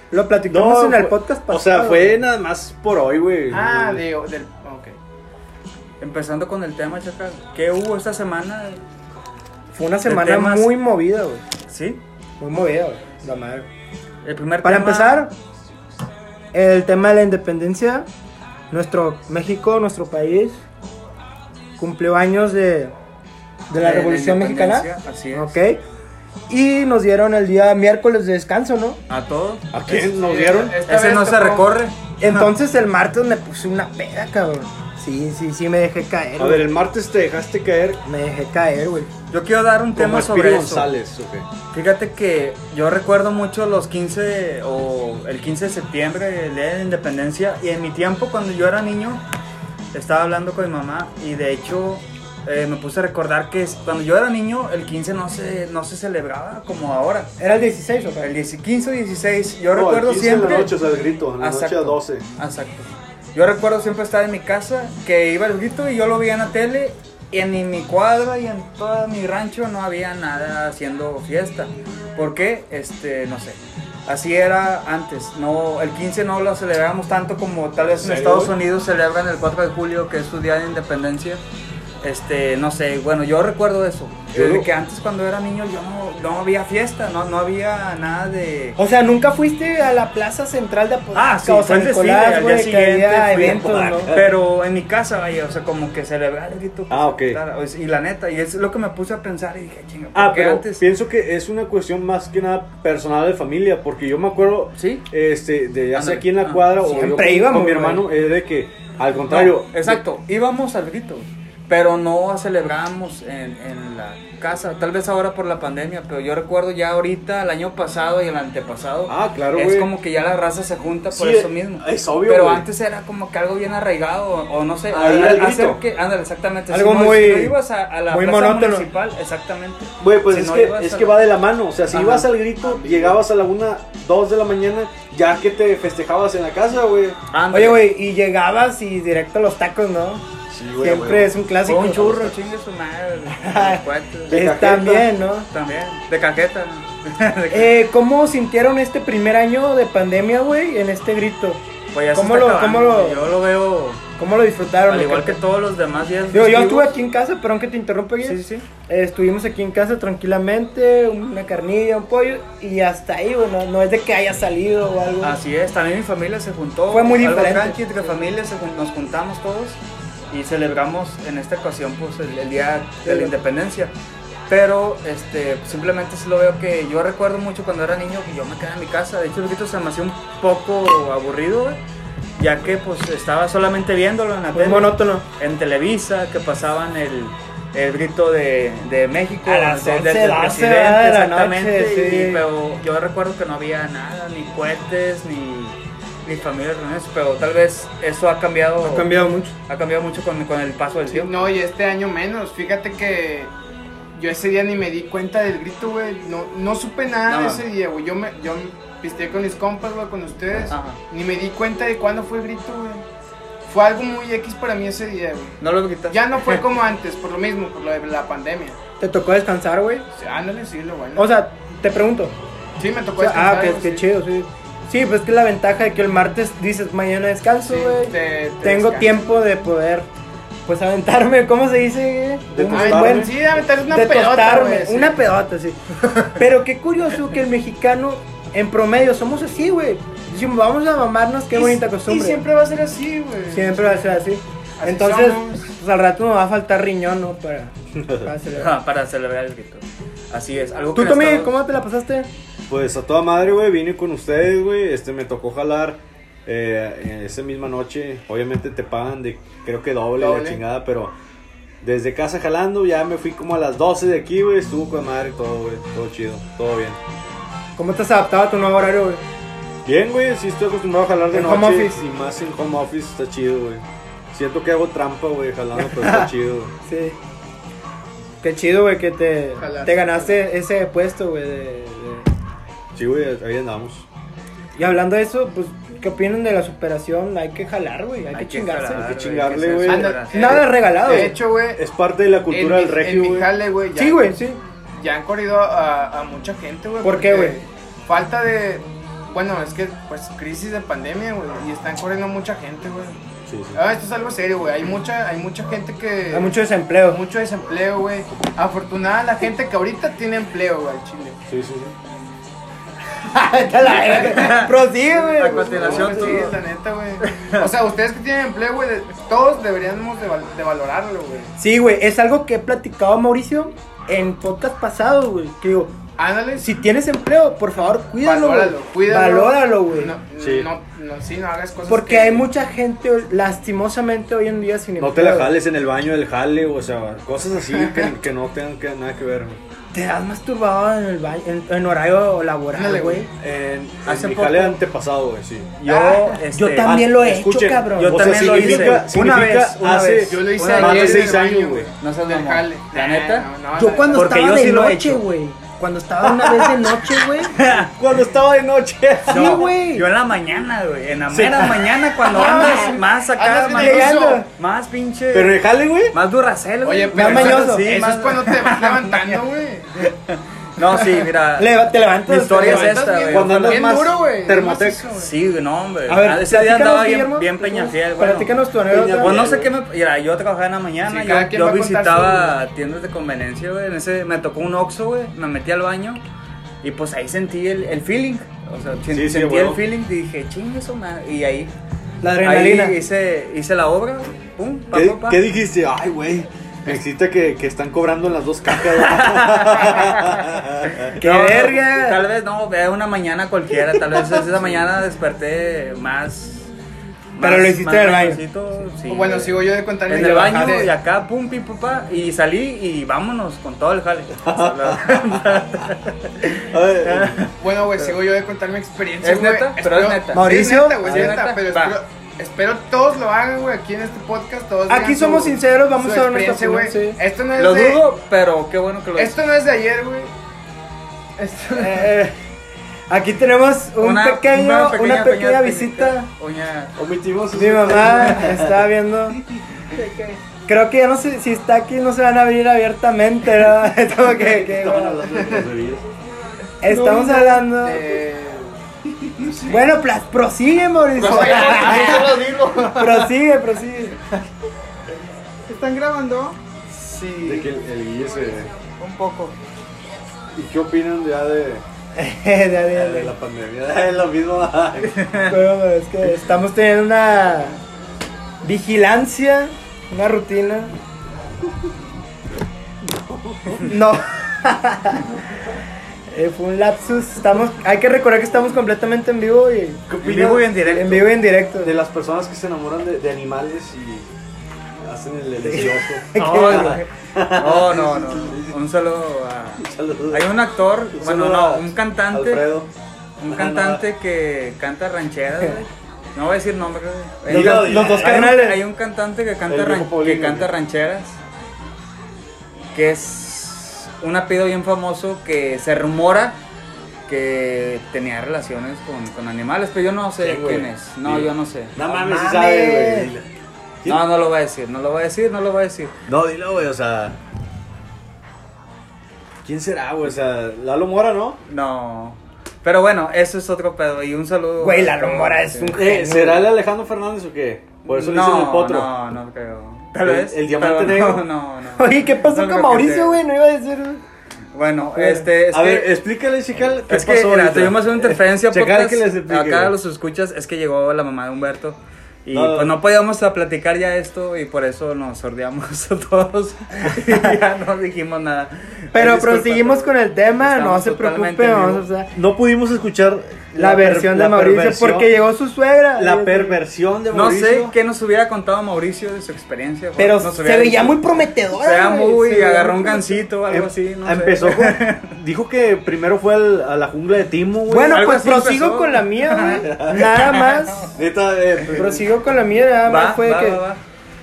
Lo platicamos en el fue- podcast pasado. O sea, fue nada más por hoy, güey. Ah, No, de, del. Ok. Empezando con el tema, Chacal. ¿Qué hubo esta semana? Fue una de semana temas. muy movida, güey. Sí. Muy movida, güey. La madre. El primer Para tema- empezar, el tema de la independencia. Nuestro México, nuestro país, cumplió años de, de la de Revolución Mexicana. independencia, Así es. Ok. Y nos dieron el día miércoles de descanso, ¿no? A todos. ¿A quién nos dieron? Esta Ese vez no se tocó- recorre. Entonces el martes me puse una peda, cabrón. Sí, sí, sí, me dejé caer. A ver, güey. el martes te dejaste caer Me dejé caer, güey. Yo quiero dar un como tema Espíritu sobre eso. González. ok. Fíjate que yo recuerdo mucho los 15 o el 15 de septiembre, el día de la independencia, y en mi tiempo cuando yo era niño estaba hablando con mi mamá y de hecho eh, me puse a recordar que es- cuando yo era niño el 15 no se, no se celebraba como ahora. Era el 16, o sea, El 10 15 o 16, yo No, el recuerdo 15 de siempre... la noche, o sea, el grito. en La noche a Exacto. 12. Exacto. Yo recuerdo siempre estar en mi casa, que iba el grito y yo lo veía en la tele, y en mi- mi cuadra y en todo mi rancho no había nada haciendo fiesta. ¿Por qué? Este, no sé. Así era antes. No, el 15 no lo celebrábamos tanto como tal vez en ¿En serio, Estados güey? Unidos celebran el 4 de julio, que es su día de independencia. Este, no sé, bueno, yo recuerdo eso. Yo Desde lo- que antes cuando era niño yo no, no había fiesta, no, no había nada de... O sea, nunca fuiste a la plaza central de Apodaca Ah, sí, o San fue el desfile, Nicolás, al día pues, güey, que siguiente había fui a eventos, ¿no? Apodaca. Pero en mi casa, vaya, o sea, como que celebrar el grito. Ah, ok. pues, Y la neta, y es lo que me puse a pensar y dije, chinga, ¿por Ah, qué pero antes? pienso que es una cuestión más que nada personal de familia, porque yo me acuerdo, Sí. este, de ya sea Ándale. aquí en la Ah, cuadra o yo siempre con, íbamos, con mi güey. hermano, es de que, al No, contrario, exacto, íbamos al grito, pero no celebramos en, en la casa, tal vez ahora por la pandemia, pero yo recuerdo ya ahorita, el año pasado y el antepasado, Ah, claro, es güey. como que ya la raza se junta por Sí, eso mismo. es obvio, Pero güey. antes era como que algo bien arraigado, o, o no sé, Ah, era el hacer grito. que, ándale, exactamente, Algo no- muy- no ibas a, a la muy plaza monótono. municipal, exactamente. Güey, pues Si es, no ibas que, es a- que va de la mano. O sea, si Ajá. Ah, ibas al grito, llegabas a la una, dos de la mañana, ya que te festejabas en la casa, güey. Oye, Ándale. güey, y llegabas y directo a los tacos, ¿no? Sí, Siempre es un clásico. un churro, chingue su madre, los cuates, De Es cajeta. también, ¿no? también, de caqueta. De ca- Eh, ¿Cómo sintieron este primer año de pandemia, güey, en este grito? Pues ya se ¿Cómo está lo, cómo lo, acabando, Yo lo veo cómo lo disfrutaron? Al güey? igual que todos los demás días. Digo, yo festivos. estuve aquí en casa, perdón que te interrumpa, Guille. Sí, sí. Eh, estuvimos aquí en casa tranquilamente, una carnilla, un pollo, y hasta ahí, bueno, no es de que haya salido o algo. Así es, también mi familia se juntó. Fue muy algo diferente. tranqui, entre familia se jun- nos juntamos todos y celebramos en esta ocasión pues el, el día de la independencia. Pero este, simplemente sí lo veo que yo recuerdo mucho cuando era niño que yo me quedaba en mi casa. De hecho, el grito se me hacía un poco aburrido, güey, ya que pues estaba solamente viéndolo en la Muy tele. monótono. en Televisa que pasaban el, el grito de, de México A las de- 11, del 12 presidente, de la exactamente noche, sí. y- pero yo recuerdo que no había nada ni cohetes ni ni familias reunidas, pero tal vez eso ha cambiado Ha cambiado mucho. ha cambiado mucho con, con el paso del Sí, tiempo No, y este año menos. Fíjate que yo ese día ni me di cuenta del grito, güey. No, no supe nada de No. ese día, güey. Yo me yo pisteé con mis compas, güey, con ustedes. Ajá. Ni me di cuenta de cuándo fue el grito, güey. Fue algo muy X para mí ese día, güey. no lo gritas Ya no fue como antes, por lo mismo, por lo de la pandemia. ¿Te tocó descansar, güey? Sí, Ándale, sí, lo bueno. O sea, te pregunto. sí, me O tocó sea, ah, descansar, que, güey, que sí. chido, sí. Sí, pues que la ventaja de que el martes dices mañana descanso, Sí, güey. te- te Tengo descansas. tiempo de poder, pues, aventarme, ¿cómo se dice? De Un tostarme. Ay, pues buen- sí, a meter una de pelota, tostarme, güey. sí. una pedota, sí. Pero qué curioso que el mexicano, en promedio, somos así, güey. Decimos, vamos a mamarnos, qué Y- bonita costumbre. Y siempre va a ser así, güey. Siempre va a ser así. Así Entonces, somos. pues al rato nos va a faltar riñón, ¿no? Para, para celebrar. Ah, para celebrar el grito así es algo ¿Tú, que Tommy, estaba- cómo te la pasaste? Pues a toda madre, güey, vine con ustedes, güey. Este, me tocó jalar eh, esa misma noche. Obviamente te pagan de, creo que doble, Doble. la chingada, pero desde casa jalando, ya me fui como a las 12 de aquí, güey. Estuvo con madre todo, güey. Todo chido, todo bien. ¿Cómo te has adaptado a tu nuevo horario, güey? Bien, güey, sí estoy acostumbrado a jalar de En noche. home office. Y más en home office, está chido, güey. Siento que hago trampa, güey, jalando, pero está chido, güey. Sí. Qué chido, güey, que te, Ojalá. te ganaste ese puesto, güey. de- de- Sí, güey, ahí andamos. Y hablando de eso, pues, ¿qué opinan de la superación? Hay que jalar, güey, hay, que chingarse. jalar, hay que güey, chingarle, se güey. supera. que- Nada regalado. De hecho, güey. Es parte de la cultura Eh, en del mi- regio, En mi güey. jale, güey. ya- sí, güey, sí. Ya han corrido a, a mucha gente, güey. ¿Por qué, porque güey? Falta de. Bueno, es que, pues, crisis de pandemia, güey. Y están corriendo mucha gente, güey. Sí, sí. Ah, esto es algo serio, güey. Hay mucha, hay mucha gente que. Hay mucho desempleo. mucho desempleo, güey. Afortunada la gente que ahorita tiene empleo, güey, al chile. Sí, sí, sí. Vete a la verga. Prosigue, güey. A continuación, Sí, tú. la neta, güey. O sea, ustedes que tienen empleo, güey, de- todos deberíamos de, val- de valorarlo, güey. Sí, güey, es algo que he platicado Mauricio en podcast pasados, güey. Que digo, Ándale, si tienes empleo, por favor, cuídalo, güey. valóralo, cuídalo. Valóralo, güey. No, Sí. no, no, sí, no hagas cosas. Porque que- hay mucha gente, lastimosamente, hoy en día sin empleo. No te la güey. jales en el baño del jale, o sea, cosas así que, que no tengan que- nada que ver. güey. Te has masturbado en el baño, en, en horario laboral, Ándale, güey. En, Hace en mi poco- jale antepasado, güey, sí. yo Ah, este, yo también lo he hecho, escuchen, cabrón. Yo Yo también también lo hice. significa, Una Una vez, vez, una hace vez. Yo lo hice Una ayer. más de en el seis baño, años, güey. No seas Del mamón. jale. ¿La Nah, neta? no, no, Yo la- cuando Porque estaba yo de sí lo he noche, hecho. güey. Cuando estaba una vez de noche, güey. Cuando estaba de noche. Sí, No, güey. Yo en la mañana, güey. En la mera mañana cuando Ah, andas más acá, andas más, llegando. más pinche. Pero en el jale, güey. Más duracel, güey. Oye, pero Más eso- mañoso. Eso es más- cuando te vas levantando, güey. No, sí, mira. Le- te levantas. Mi historia te es levantas, esta, bien- güey. Cuando andas Bien más duro, güey. Thermotec. Más eso, güey. Sí, güey, no, hombre. A ver, Ah, ese día andaba platícanos, bien, Guillermo. bien peñafiel, güey. Platícanos tu anécdota. Pues no sé qué me. Mira, yo trabajaba en la mañana, Sí, yo, cada quien yo va a contar visitaba tiendas de conveniencia, güey. En ese me tocó un Oxxo, güey. Me metí al baño y pues ahí sentí el, el feeling. O sea, sen- Sí, sí, sentí huevo. el feeling y dije, chingue eso, madre. Y ahí, La adrenalina. ahí hice, hice la obra, pum, pa, ¿Qué, pa, pa. qué dijiste? Ay, güey. Me excita que, que están cobrando en las dos cajas. güey. ¡Qué No, no, verga! Tal vez no, vea una mañana cualquiera, tal vez esa mañana desperté más. Pero más- lo hiciste más en el baño. nerviosito, sí, O bueno, güey. sigo yo de contar En mi el baño bajada. y acá, pum, pi, papá, y salí y vámonos con todo el jale. A ver, Bueno, güey, sigo yo de contar mi experiencia. ¿Es güey. neta? Pero es neta. Ah, Mauricio, Es neta, güey, es ¿es neta, neta? pero Va. espero, espero todos lo hagan, güey, aquí en este podcast. Todos Aquí digan somos sinceros, vamos su a dar nuestra experiencia, opinión, güey. Esto no es lo de, dudo, pero qué bueno que lo Esto no es de ayer, güey. Esto Eh, aquí tenemos un pequeño, una pequeña, pequeña- visita. Una- omitimos. Mi mamá está viendo. Creo que ya no sé si está aquí, no se van a abrir abiertamente. ¿no? Es como que- que, bueno, estamos hablando. eh, Bueno, plas- prosigue, Mauricio. prosigue, prosigue. ¿Están grabando? De que Sí. el, el Guille se- Un poco. ¿Y qué opinan ya de, Eh, Dale, Eh. dale, de dale. la pandemia? Es lo mismo. Bueno, es que estamos teniendo una vigilancia, una rutina. No. Eh, Fue un lapsus. Estamos, hay que recordar que estamos completamente en vivo y ¿Qué En vivo y en opinan directo. en vivo y en directo. de las personas que se enamoran de, de animales y hacen el delicioso? No, güey. no, no, no. Un saludo a. Saludos. Hay un actor, Un bueno, saludo no, a un cantante. Alfredo. Un Ah, cantante que canta rancheras, güey. No voy a decir nombre, güey. Dilo, Hay un- dilo. Los dos hay un- carnales. Hay un cantante que canta, El viejo ran- Paulino. que canta rancheras. Que es un apellido bien famoso que se rumora que tenía relaciones con, con animales, pero yo no sé Sí, güey. quién es. No, Sí. yo no sé. No mames, sí mames. sabe, güey. Dile. ¿Quién? No, no lo voy a decir, no lo voy a decir, no lo voy a decir. No, dilo, güey, o sea. ¿Quién será, güey? O sea, Lalo Mora, ¿no? No. Pero bueno, eso es otro pedo. Y un saludo. Güey, la a- rumora es un Eh, genio. ¿Será el Alejandro Fernández o qué? Por eso le no, dicen el potro. No, no creo. Tal El- vez. el diamante pero negro. No, no, no. Oye, ¿qué No pasó creo con que Mauricio, sea. güey? No iba a decir. güey. Bueno, este. Es a que, ver, explícale, Chical, ¿qué es que, pasó? mira, ahorita? tuvimos una interferencia Chacal, podcast, que les explique, acá güey. a los escuchas. Es que llegó la mamá de Humberto. Y No, no, pues no. no podíamos a platicar ya esto. Y por eso nos sordeamos a todos. y ya no dijimos nada. Pero Ay, disculpa, proseguimos pero- con el tema, no Estamos se totalmente preocupen. en Vamos a vivo. usar No pudimos escuchar la, per- versión de la Mauricio perversión- porque llegó su suegra. La perversión perversión de No Mauricio. sé qué nos hubiera contado Mauricio de su experiencia. güey. Pero Nos se hubiera veía dicho- muy Se prometedora. veía güey, muy. se veía agarró un muy- gancito o algo Em- así. No sé. empezó con- dijo que primero fue al- a la jungla de Timo, güey. Bueno, Algo pues así prosigo empezó. con la mía, güey. Nada más. neta, eh, Prosigo con la mía, nada Va, más fue va, que. va, va.